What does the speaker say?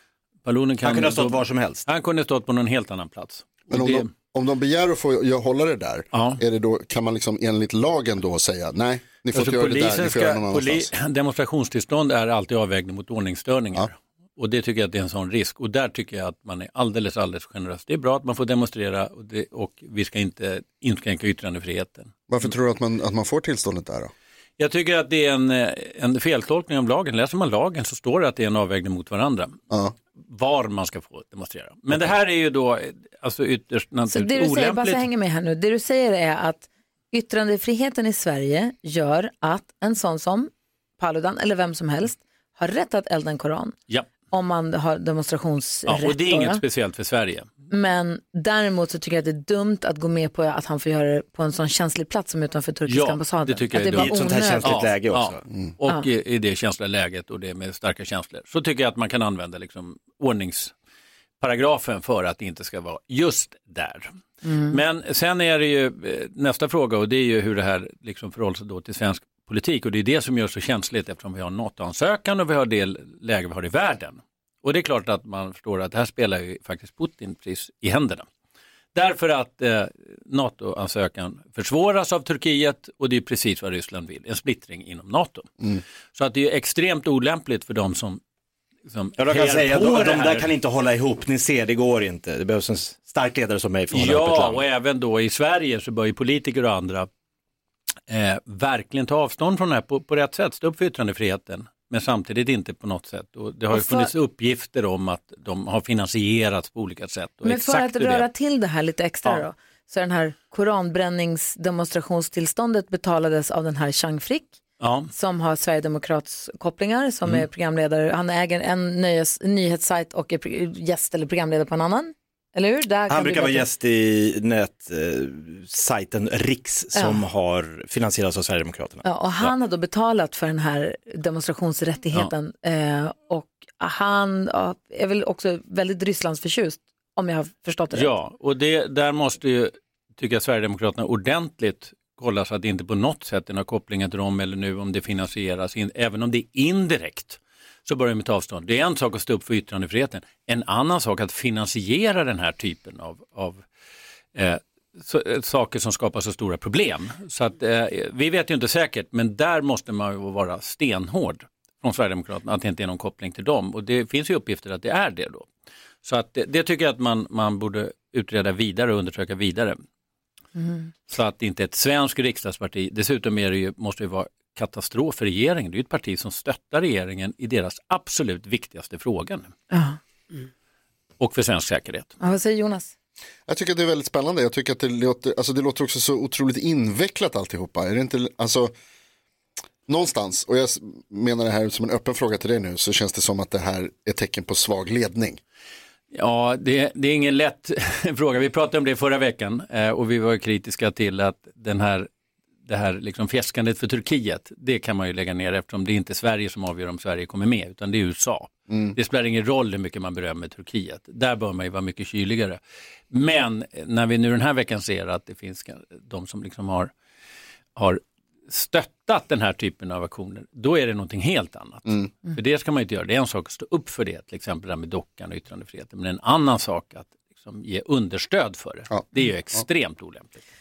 Palunen kan Han kunde ha stått var som helst. Han kunde ha stått på någon helt annan plats. Men Och om, det- de, om de begär att få jag hålla det där, är det då, kan man liksom enligt lagen då säga nej, ni får Alltså, inte göra det där, polisen ni får göra det någon ska- annanstans. poli- Demonstrationstillstånd är alltid avvägning mot ordningsstörningar. Och det tycker jag att det är en sån risk och där tycker jag att man är alldeles, alldeles generös. Det är bra att man får demonstrera och, det, och vi ska inte inskränka yttrandefriheten. Varför tror du att man, att man får tillståndet där då? Jag tycker att det är en, eh, en feltolkning av lagen. Läser man lagen så står det att det är en avvägning mot varandra. Ja. Var man ska få demonstrera. Men det här är ju då alltså ytterst Så det du säger, naturligtvis bara så jag olämpligt. hänger med här nu, det du säger är att yttrandefriheten i Sverige gör att en sån som Paludan eller vem som helst har rätt att elda en koran Ja. om man har demonstrationsrätt. ja, och det är då, inget va? speciellt för Sverige. Men däremot så tycker jag att det är dumt att gå med på att han får göra det på en sån känslig plats som utanför turkiska ambassaden. det tycker att jag bara är dumt. onödigt. Ja, Mm. Och i- i det känsliga läget och det med starka känslor så tycker jag att man kan använda liksom ordningsparagrafen för att det inte ska vara just där. Men sen är det ju eh, nästa fråga och det är ju hur det här liksom förhåller sig då till svensk politik och det är det som gör så känsligt eftersom vi har en NATO-ansökan och vi har det läge vi har i världen. Och det är klart att man förstår att det här spelar ju faktiskt Putin precis i händerna. Därför att eh, NATO-ansökan försvåras av Turkiet och det är precis vad Ryssland vill, en splittring inom NATO. Så att det är extremt olämpligt för de som liksom, Ja, de kan hejar säga på att det de här. där kan inte hålla ihop, ni ser det går inte. Det behövs en s- stark ledare som mig för att hålla ihop ett Ja, land. och även då i Sverige så bör ju politiker och andra eh, verkligen ta avstånd från det här på, på rätt sätt, stå upp för yttrandefriheten, men samtidigt inte på något sätt. Och det har ju Och för- funnits uppgifter om att de har finansierats på olika sätt. Och Men för exakt att hur det- röra till det här lite extra Ja. då, så den här koranbränningsdemonstrationstillståndet betalades av den här Chang Frick Ja. som har Sverigedemokratskopplingar som Mm. är programledare. Han äger en nöjes, nyhetssajt och är pro- gäst eller programledare på en annan. Eller hur? Där kan Han du brukar vara veta- gäst i eh, nätsajten Riks som Ja. har finansierats av Sverigedemokraterna. Ja, och han har då betalat för den här demonstrationsrättigheten eh, och han ja, är väl också väldigt Rysslandsförtjust om jag har förstått det rätt. Ja, och det, där måste ju, tycker jag, Sverigedemokraterna ordentligt kolla så att det inte på något sätt är några kopplingar till dem eller nu om det finansieras, in, även om det är indirekt så börjar de ta avstånd. Det är en sak att stå upp för yttrandefriheten, en annan sak att finansiera den här typen av, av eh, så, eh, saker som skapar så stora problem. Så att, eh, vi vet ju inte säkert, men där måste man ju vara stenhård från Sverigedemokraterna, att det inte är någon koppling till dem. Och det finns ju uppgifter att det är det då. Så att det, det tycker jag att man, man borde utreda vidare och undersöka vidare. Mm. Så att det inte är ett svenskt riksdagsparti. Dessutom är det ju, måste det ju vara katastrof för regeringen. Det är ju ett parti som stöttar regeringen i deras absolut viktigaste fråga nu. Ja. Och för svensk säkerhet. Ja, vad säger Jonas? Jag tycker att det är väldigt spännande. Jag tycker att det låter, alltså det låter också så otroligt invecklat alltihopa. Är det inte, alltså, någonstans, och jag s- menar det här som en öppen fråga till dig nu, så känns det som att det här är tecken på svag ledning. Ja, det, det är ingen lätt fråga. Vi pratade om det förra veckan eh, och vi var kritiska till att den här, det här liksom fjäskandet för Turkiet, det kan man ju lägga ner eftersom det är inte Sverige som avgör om Sverige kommer med, utan det är USA. Det spelar ingen roll hur mycket man berömmer Turkiet. Där bör man ju vara mycket kyligare. Men när vi nu den här veckan ser att det finns de som liksom har, har stöttat den här typen av aktioner, då är det någonting helt annat. För det ska man ju inte göra. Det är en sak att stå upp för det, till exempel det här med dockan och yttrandefriheten, men en annan sak att liksom ge understöd för det. Det är ju extremt olämpligt.